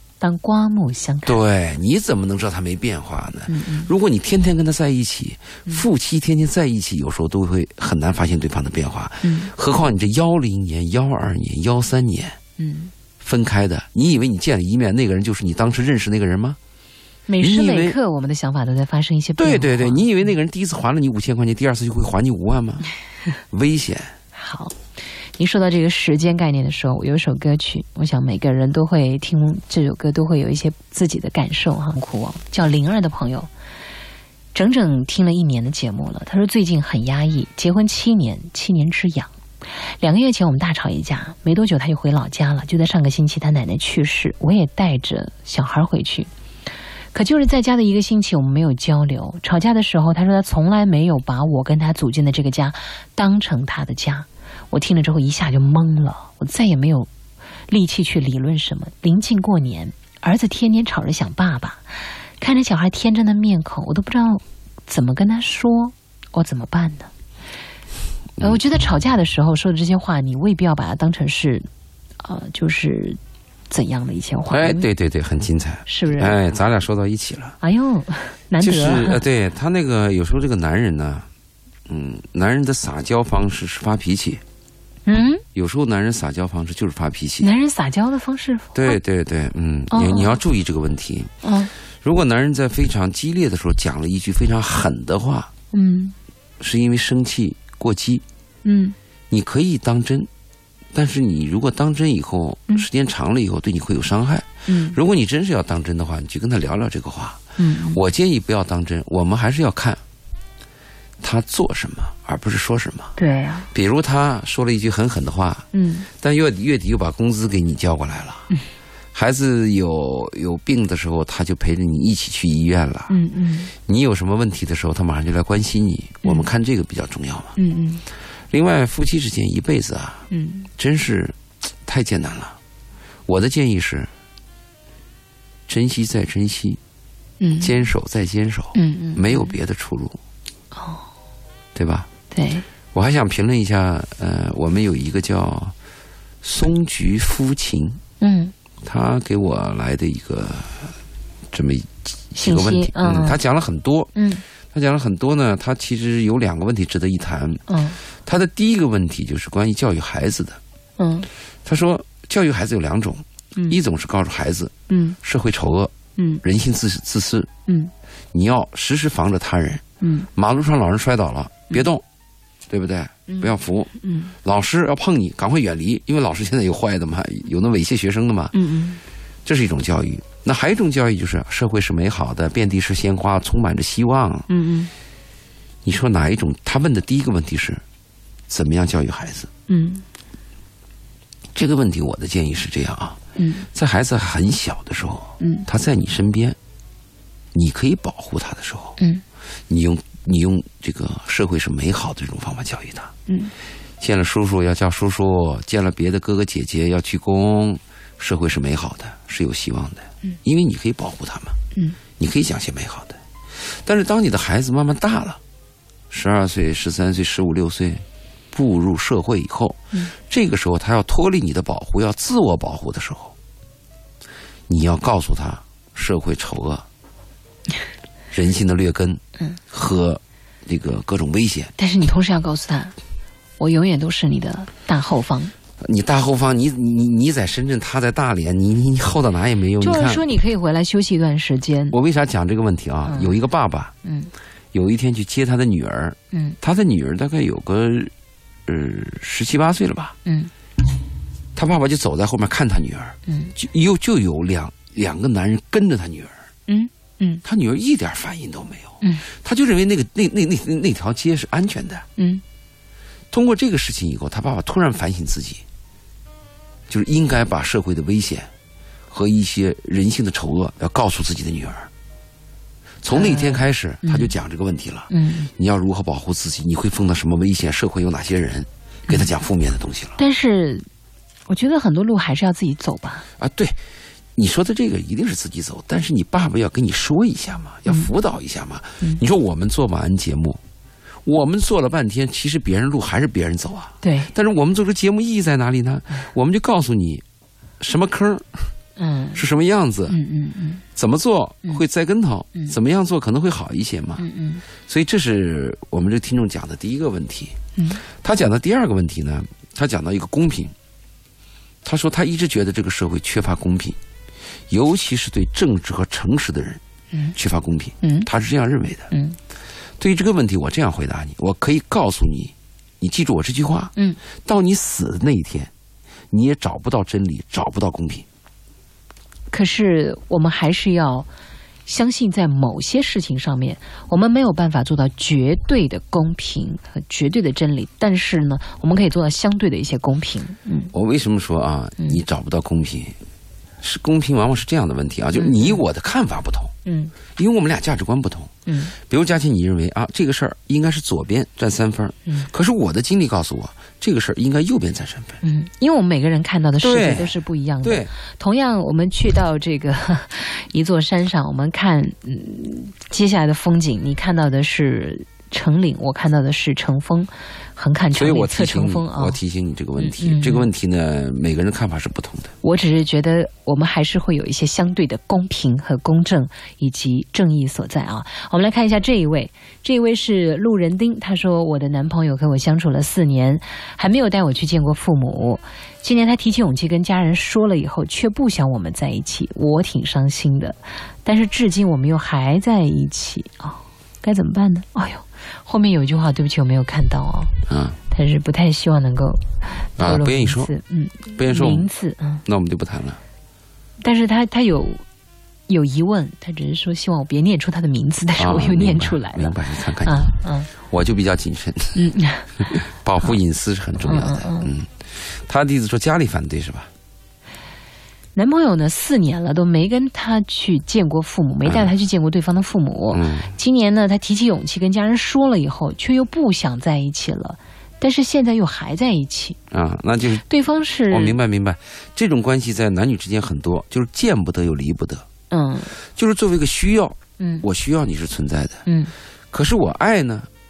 当刮目相看，对，你怎么能知道他没变化呢？嗯嗯如果你天天跟他在一起，夫妻天天在一起，有时候都会很难发现对方的变化。嗯何况你这幺零年、幺二年、幺三年嗯，分开的，你以为你见了一面，那个人就是你当时认识那个人吗？每时你以每为刻我们的想法都在发生一些变化。对对对，你以为那个人第一次还了你五千块钱，第二次就会还你五 万吗？危险！好。您说到这个时间概念的时候，有一首歌曲，我想每个人都会听这首歌，都会有一些自己的感受哈。苦王叫灵儿的朋友，整整听了一年的节目了。他说最近很压抑，结婚七年，七年之痒。两个月前我们大吵一架，没多久他就回老家了。就在上个星期，他奶奶去世，我也带着小孩回去。可就是在家的一个星期，我们没有交流。吵架的时候，他说他从来没有把我跟他组建的这个家当成他的家。我听了之后一下就懵了，我再也没有力气去理论什么。临近过年，儿子天天吵着想爸爸，看着小孩天真的面孔，我都不知道怎么跟他说，我怎么办呢？呃，我觉得吵架的时候说的这些话，你未必要把它当成是，呃，就是怎样的一些话，哎，对对对，很精彩。是不是？哎，咱俩说到一起了，哎 呦，难就是得啊、呃，对他那个有时候这个男人呢，嗯，男人的撒娇方式是发脾气，嗯，有时候男人撒娇方式就是发脾气。男人撒娇的方式，对对对，嗯，你哦你要注意这个问题。哦，如果男人在非常激烈的时候讲了一句非常狠的话，嗯是因为生气过激，嗯你可以当真，但是你如果当真以后，嗯时间长了以后对你会有伤害。嗯如果你真是要当真的话，你去跟他聊聊这个话。嗯，我建议不要当真，我们还是要看他做什么，而不是说什么。对呀，比如他说了一句很狠的话，嗯但月底月底又把工资给你交过来了。孩子有有病的时候，他就陪着你一起去医院了。嗯嗯你有什么问题的时候，他马上就来关心你。嗯我们看这个比较重要嘛。嗯另外，夫妻之间一辈子啊，嗯嗯真是太艰难了。我的建议是，珍惜再珍惜，嗯，坚守再坚守，嗯嗯没有别的出路。哦，对吧？对，我还想评论一下，呃，我们有一个叫松菊夫琴，嗯他给我来的一个这么一几个问信题息，嗯嗯他讲了很多，嗯他讲了很多呢。他其实有两个问题值得一谈。嗯他的第一个问题就是关于教育孩子的。嗯他说，教育孩子有两种，嗯一种是告诉孩子嗯社会丑恶、嗯人性自自私，嗯你要时时防着他人。嗯马路上老人摔倒了，别动，对不对？嗯不要扶。嗯老师要碰你，赶快远离，因为老师现在有坏的嘛，有那猥亵学生的嘛。嗯这是一种教育。那还有一种教育就是社会是美好的，遍地是鲜花，充满着希望。嗯嗯你说哪一种？他问的第一个问题是，怎么样教育孩子？嗯这个问题我的建议是这样啊，嗯在孩子很小的时候，嗯他在你身边，你可以保护他的时候，嗯你用你用这个社会是美好的这种方法教育他。嗯见了叔叔要叫叔叔，见了别的哥哥姐姐要鞠躬。社会是美好的，是有希望的，因为你可以保护他们。嗯你可以讲些美好的。但是当你的孩子慢慢大了，十二岁、十三岁、十五六岁，步入社会以后，嗯这个时候他要脱离你的保护，要自我保护的时候，你要告诉他社会丑 恶、人性的劣根嗯和这个各种危险。但是你同时要告诉他，我永远都是你的大后方。你大后方，你你你在深圳，他在大连，你你你后到哪也没用。你就是看说，，你可以回来休息一段时间。我为啥讲这个问题啊？嗯有一个爸爸嗯有一天去接他的女儿，嗯他的女儿大概有个呃十七八岁了吧，嗯他爸爸就走在后面看他女儿，嗯就又就有两两个男人跟着他女儿，嗯嗯他女儿一点反应都没有，嗯他就认为那个那那那那那条街是安全的。嗯通过这个事情以后，他爸爸突然反省自己，就是应该把社会的危险和一些人性的丑恶要告诉自己的女儿。从那天开始，他就讲这个问题了。嗯。你要如何保护自己？你会碰到什么危险？社会有哪些人？给他讲负面的东西了但是，我觉得很多路还是要自己走吧。啊？对，你说的这个一定是自己走，但是你爸爸要跟你说一下嘛，嗯要辅导一下嘛。你说我们做晚安节目，我们做了半天，其实别人路还是别人走啊。对，但是我们做这节目意义在哪里呢？我们就告诉你，什么坑儿嗯是什么样子，嗯嗯嗯怎么做会栽跟头，怎么样做可能会好一些嘛。嗯嗯所以这是我们这个听众讲的第一个问题。嗯，他讲的第二个问题呢，他讲到一个公平。他说他一直觉得这个社会缺乏公平，尤其是对正直和诚实的人嗯缺乏公平，嗯他是这样认为的。嗯对于这个问题，我这样回答你：我可以告诉你，你记住我这句话，嗯，到你死的那一天，你也找不到真理，找不到公平。可是我们还是要相信，在某些事情上面，我们没有办法做到绝对的公平和绝对的真理，但是呢，我们可以做到相对的一些公平。嗯我为什么说啊，你找不到公平？是公平往往是这样的问题啊，就你我的看法不同，嗯因为我们俩价值观不同。嗯比如佳琪，你认为啊，这个事儿应该是左边占三分，嗯可是我的经历告诉我，这个事儿应该右边占三分。嗯，因为我们每个人看到的世界对都是不一样的。对，同样，我们去到这个 一座山上，我们看嗯接下来的风景，你看到的是成岭，我看到的是成峰，横看所成以岭我侧提醒成你，峰啊。我提醒你这个问题，嗯嗯这个问题呢，每个人看法是不同的。我只是觉得我们还是会有一些相对的公平和公正以及正义所在啊。我们来看一下这一位，这一位是路人丁，他说我的男朋友和我相处了四年，还没有带我去见过父母。今年他提起勇气跟家人说了以后，却不想我们在一起，我挺伤心的。但是至今我们又还在一起啊、该怎么办呢？哎呦，后面有一句话，对不起，我没有看到哦，啊但是不太希望能够啊透露不愿意名说字，嗯，不然说我名们，字，嗯。那我们就不谈 了。但是他他有有疑问，他只是说希望我别念出他的名字，但是啊我又念出来明了。白？明白你看看你，啊啊我就比较谨慎，嗯 保护隐私是很重要的。嗯嗯，他的意思说家里反对是吧？男朋友呢，四年了都没跟他去见过父母，没带他去见过对方的父母。嗯，今年呢，他提起勇气跟家人说了以后，却又不想在一起了，但是现在又还在一起。啊，那就是对方是，我哦明白明白，这种关系在男女之间很多，就是见不得又离不得，嗯就是作为一个需要，嗯我需要你是存在的，嗯可是我爱呢，